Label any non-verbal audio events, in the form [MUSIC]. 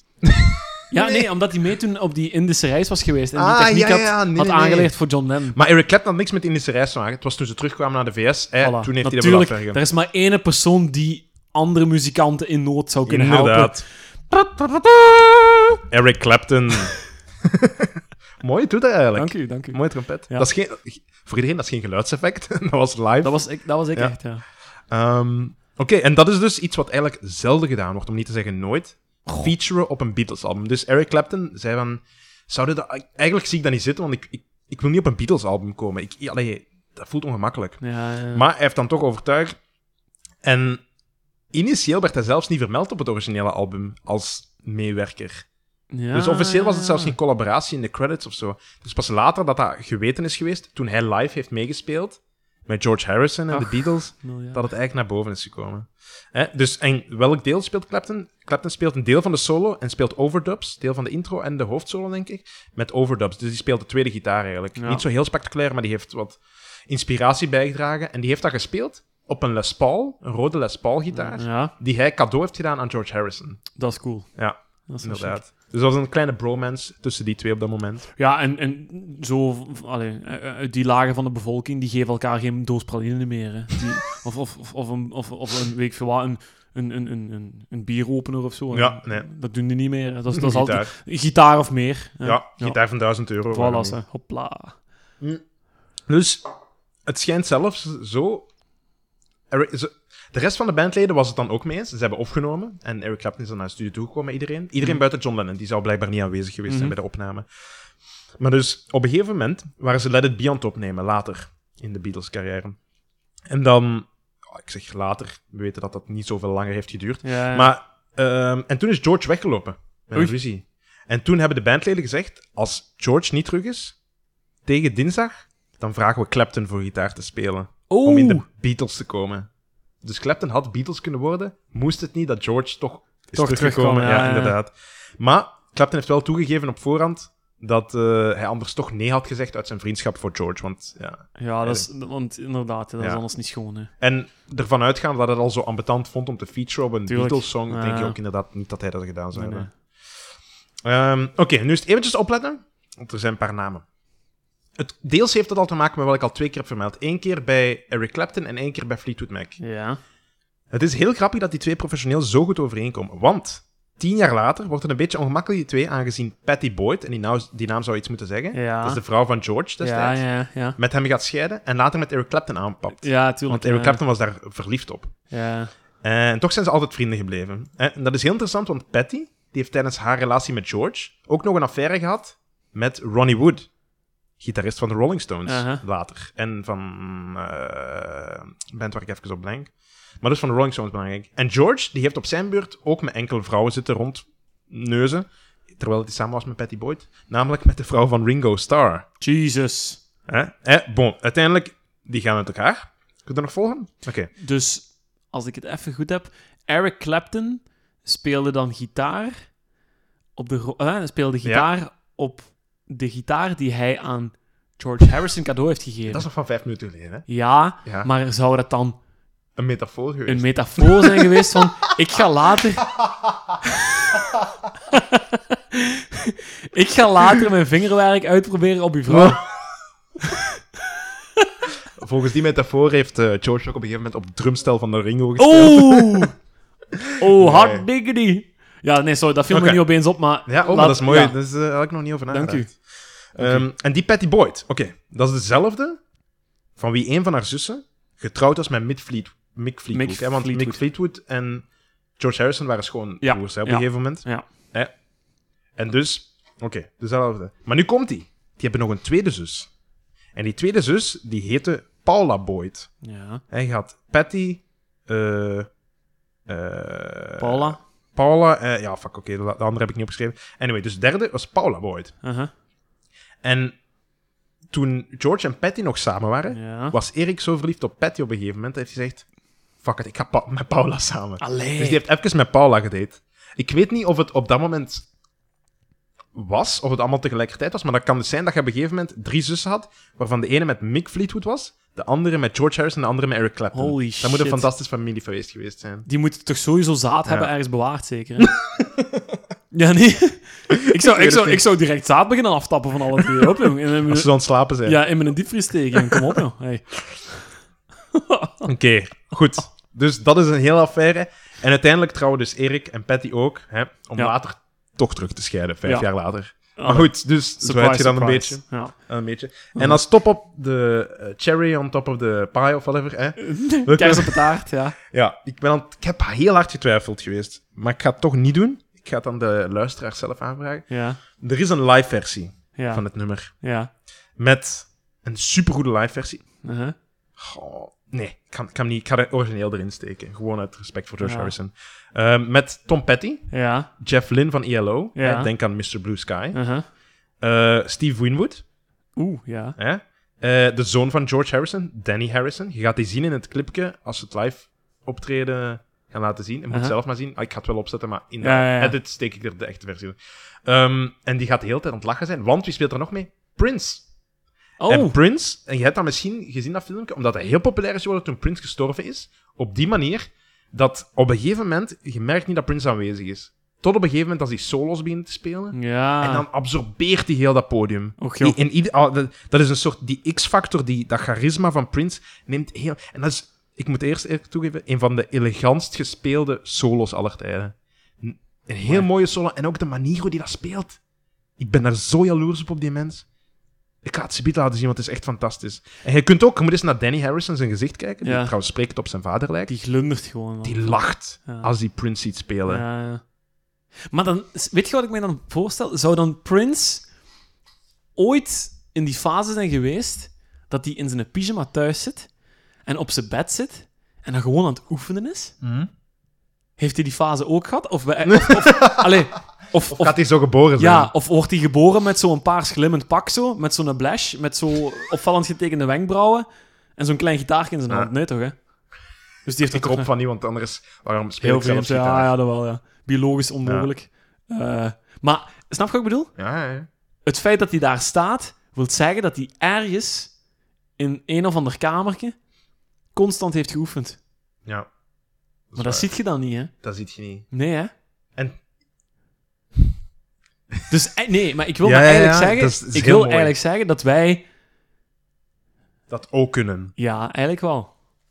ja, nee. omdat hij mee toen op die Indische reis was geweest. En die Ah, techniek ja, ja, had, ja, nee, had nee, nee. aangeleerd voor John Lennon. Maar Eric Clapton had niks met de Indische reis te maken. Het was toen ze terugkwamen naar de VS. Voilà. Hè, Toen heeft hij dat wel Natuurlijk, afgelegd. er is maar één persoon die andere muzikanten in nood zou kunnen helpen. Inderdaad. Eric [LAUGHS] Clapton. Mooi doet hij eigenlijk. Dank u, dank u. Mooi trompet. Ja. Dat is geen, voor iedereen, dat is geen geluidseffect. [LAUGHS] dat was live. Dat was ik, dat was ik Ja. echt, ja. Ehm, Oké, en dat is dus iets wat eigenlijk zelden gedaan wordt, om niet te zeggen nooit. Featuren op een Beatles-album. Dus Eric Clapton zei van... Zouden dat, eigenlijk zie ik dat niet zitten, want ik, ik, ik wil niet op een Beatles-album komen. Ik, allee, dat voelt ongemakkelijk. ja, ja. Maar hij heeft dan toch overtuigd. En initieel werd hij zelfs niet vermeld op het originele album als meewerker. Ja, dus officieel was het ja. zelfs geen collaboratie in de credits of zo. Dus pas later dat dat geweten is geweest, toen hij live heeft meegespeeld met George Harrison en de Ach. Beatles, Miljard. dat het eigenlijk naar boven is gekomen. Hè? Dus en welk deel speelt Clapton? Clapton speelt een deel van de solo en speelt overdubs, deel van de intro en de hoofdsolo, denk ik, met overdubs. Dus die speelt de tweede gitaar eigenlijk. Ja. Niet zo heel spectaculair, maar die heeft wat inspiratie bijgedragen. En die heeft dat gespeeld op een Les Paul, een rode Les Paul gitaar, Ja, die hij cadeau heeft gedaan aan George Harrison. dat is cool. Ja, Dat is wel chic. inderdaad. Dus dat was een kleine bromance tussen die twee op dat moment. Ja, en, en zo, v- allee, eh, eh, die lagen van de bevolking, die geven elkaar geen doos praline meer. Hè. [LAUGHS] Die, of, of, of, of, een, of, of een, weet ik veel wat, een, een, een, een, een, een bieropener of zo. hè. Ja, nee. Dat doen die niet meer. hè. Dat is, dat is Gitaar. altijd gitaar of meer. hè. Ja, gitaar van 1000 euro. waarom Voilà, niet? hè. hopla. Dus het schijnt zelfs zo. Eric- ze- de rest van de bandleden was het dan ook mee eens. Ze hebben opgenomen. En Eric Clapton is dan naar de studio toegekomen, iedereen. Iedereen buiten John Lennon. Die zou blijkbaar niet aanwezig geweest zijn bij de opname. Maar dus, op een gegeven moment waren ze Let It Be aan het opnemen, later in de Beatles-carrière. En dan... oh, ik zeg later, we weten dat dat niet zoveel langer heeft geduurd. Ja, ja. Maar, ehm, en toen is George weggelopen met een Eh. Oei. ruzie. En toen hebben de bandleden gezegd, als George niet terug is, tegen dinsdag, dan vragen we Clapton voor gitaar te spelen. Om in de Oeh. Beatles te komen. Dus Clapton had Beatles kunnen worden, moest het niet dat George toch is Toch teruggekomen. terugkwam, Ja, ja, ja. inderdaad. Maar Clapton heeft wel toegegeven op voorhand dat eh, hij anders toch nee had gezegd uit zijn vriendschap voor George. Want, ja. Ja, dat is, want inderdaad, hè, dat Ja. is anders niet schoon. Hè. En ervan uitgaan dat hij het al zo ambetant vond om te featuren op een Tuurlijk. Beatles-song, denk je Ja. ook inderdaad niet dat hij dat gedaan zou Nee, hebben. Ehm, Oké, nu is het eventjes opletten, want er zijn een paar namen. Het, deels heeft dat al te maken met wat ik al twee keer heb vermeld. Eén keer bij Eric Clapton en één keer bij Fleetwood Mac. Ja. Het is heel grappig dat die twee professioneel zo goed overeenkomen. Want tien jaar later wordt het een beetje ongemakkelijk, die twee, aangezien Patty Boyd, en die, nou, die naam zou iets moeten zeggen, Ja. dat is de vrouw van George Ja, destijds, ja, ja. met hem gaat scheiden en later met Eric Clapton aanpakt. Ja, tuurlijk. Want Eric ja. Clapton was daar verliefd op. Ja. En toch zijn ze altijd vrienden gebleven. En dat is heel interessant, want Patty die heeft tijdens haar relatie met George ook nog een affaire gehad met Ronnie Wood. Gitarist van de Rolling Stones, Aha. later. En van... eh band waar ik even op blank. Maar dus van de Rolling Stones belangrijk. En George, die heeft op zijn beurt ook met enkele vrouwen zitten rondneuzen. Terwijl hij samen was met Patty Boyd. Namelijk met de vrouw van Ringo Starr. Jesus. Hè? Eh, bon, uiteindelijk, die gaan uit elkaar. Kun je dat nog volgen? Oké. Dus als ik het even goed heb, Eric Clapton speelde dan gitaar op de ro- eh, speelde gitaar op de gitaar die hij aan George Harrison cadeau heeft gegeven. Dat is nog van vijf minuten geleden, hè? Ja, Ja. maar zou dat dan Een metafoor geweest. een metafoor zijn geweest [LAUGHS] van ik ga later [LAUGHS] ik ga later mijn vingerwerk uitproberen op uw vrouw. [LAUGHS] Volgens die metafoor heeft eh, George ook op een gegeven moment op het drumstel van de Ringo gespeeld. Oh! Oh, hard Nee. diggity. Ja, nee, sorry, dat viel Oké. me niet opeens op, maar... Ja, oh, maar laat- dat is mooi. ja. Daar is, eh, had ik nog niet over Dank nagedacht. u. Ehm, En die Patty Boyd, oké, dat is dezelfde van wie een van haar zussen getrouwd was met Mick Fleet, Mick Fleetwood. Mick hè, want Mick Fleetwood. Fleetwood en George Harrison waren schoonbroers hè, op een ja. gegeven moment. Ja. Hè? En dus, oké, dezelfde. Maar nu komt die. Die hebben nog een tweede zus. En die tweede zus, die heette Paula Boyd. Ja. Hij gaat Patty, eh, eh, Paula. Paula, eh, ja, fuck, oké, de, de andere heb ik niet opgeschreven. Anyway, dus de derde was Paula Boyd. Aha. En toen George en Patty nog samen waren, Ja. was Erik zo verliefd op Patty op een gegeven moment, dat hij heeft gezegd, fuck it, ik ga pa- met Paula samen. Allee. Dus die heeft even met Paula gedate. Ik weet niet of het op dat moment was, of het allemaal tegelijkertijd was, maar dat kan dus zijn dat je op een gegeven moment drie zussen had, waarvan de ene met Mick Fleetwood was, de andere met George Harrison en de andere met Eric Clapton. Holy dat shit. moet een fantastisch familiefeest geweest zijn. Die moeten toch sowieso zaad hebben Ja. ergens bewaard, zeker? hè? [LAUGHS] ja, nee. ik, zou, ik, het zou, niet. ik zou direct zaad beginnen aftappen van alle drie. Op, jong. In mijn, Als ze dan aan het slapen zijn. ja, in mijn diepvries tegen. Kom op, joh. Hey. Oké, goed. Dus dat is een hele affaire. En uiteindelijk trouwen dus Erik en Patty ook, hè, om Ja. later toch terug te scheiden, vijf Ja. jaar later. Ah, Maar goed, dus zo heb je dan een beetje. surprise. Ja. Een beetje. En als top op de eh, cherry on top of the pie of whatever. [LAUGHS] Hè? Welke- Kers op de taart, ja. Ja, ik, ben aan het- ik heb heel hard getwijfeld geweest. Maar ik ga het toch niet doen. Ik ga het aan de luisteraar zelf aanvragen. Ja, Er is een live versie ja, van het nummer. ja. Met een supergoede live versie. Uh-huh. Goh, nee, ik kan, ik kan niet. Ik ga het origineel erin steken. Gewoon uit respect voor George Ja. Harrison. Ehm, met Tom Petty, Ja, Jeff Lynne van E ILO. Ja. hè, Eh, denk aan Mr. Blue Sky. uh-huh. Eh, Steve Winwood. Oeh, ja. Hè? Eh, de zoon van George Harrison, Danny Harrison. Je gaat die zien in het clipje als ze het live optreden gaan laten zien. Je moet Aha. zelf maar zien. Ah, ik ga het wel opzetten, maar in de Ja, ja, ja. edit steek ik er de echte versie in. Ehm, en die gaat de hele tijd aan het lachen zijn, want wie speelt er nog mee? Prince. En Oh, Prince, en je hebt dat misschien gezien, dat filmpje, omdat hij heel populair is geworden toen Prince gestorven is. Op die manier dat op een gegeven moment, je merkt niet dat Prince aanwezig is. Tot op een gegeven moment als hij solos begint te spelen. ja. En dan absorbeert hij heel dat podium. Och, Die- joh. in ieder, ah, dat, dat is een soort... Die X-factor, die, dat charisma van Prince, neemt heel... En dat is, ik moet eerst eerlijk toegeven, een van de elegantst gespeelde solos aller tijden. Een, een heel mooie solo. En ook de manier hoe hij dat speelt. Ik ben daar zo jaloers op, op die mens. Ik ga het subiet laten zien, want het is echt fantastisch. En je kunt ook... Je moet eens naar Danny Harrison zijn gezicht kijken. Die Ja. trouwens spreekt op zijn vader lijkt. Die glundert gewoon. dan. Die lacht Ja. als die Prince ziet spelen. Ja, ja. Maar dan, weet je wat ik mij dan voorstel? Zou dan Prince ooit in die fase zijn geweest dat hij in zijn pyjama thuis zit en op zijn bed zit en dan gewoon aan het oefenen is? Mhm. Heeft hij die fase ook gehad? Of, we- eh, of, of, [LAUGHS] allee, of, of- Gaat hij zo geboren zijn? ja, of wordt hij geboren met zo'n paars glimmend pak zo, met zo'n blash, met zo opvallend getekende wenkbrauwen en zo'n klein gitaartje in zijn Ja. hand? Nee, toch, hè? Dus die heeft er Ik toch hoop van niet, want anders... Waarom speel Heel ik zelf vreemd, ja, gitaar? ja, dat wel, ja. Biologisch onmogelijk. Eh, maar, snap je wat ik bedoel? Ja, ja. Het feit dat hij daar staat, wil zeggen dat hij ergens in een of ander kamertje constant heeft geoefend. ja. Maar dat ziet je dan niet, hè? dat ziet je niet. Nee, hè? En- Dus, eh, nee, maar ik wil Ja, maar ja, ja, eigenlijk zeggen... dat is- dat is ik heel wil mooi. eigenlijk zeggen dat wij... Dat ook kunnen. Ja, eigenlijk wel.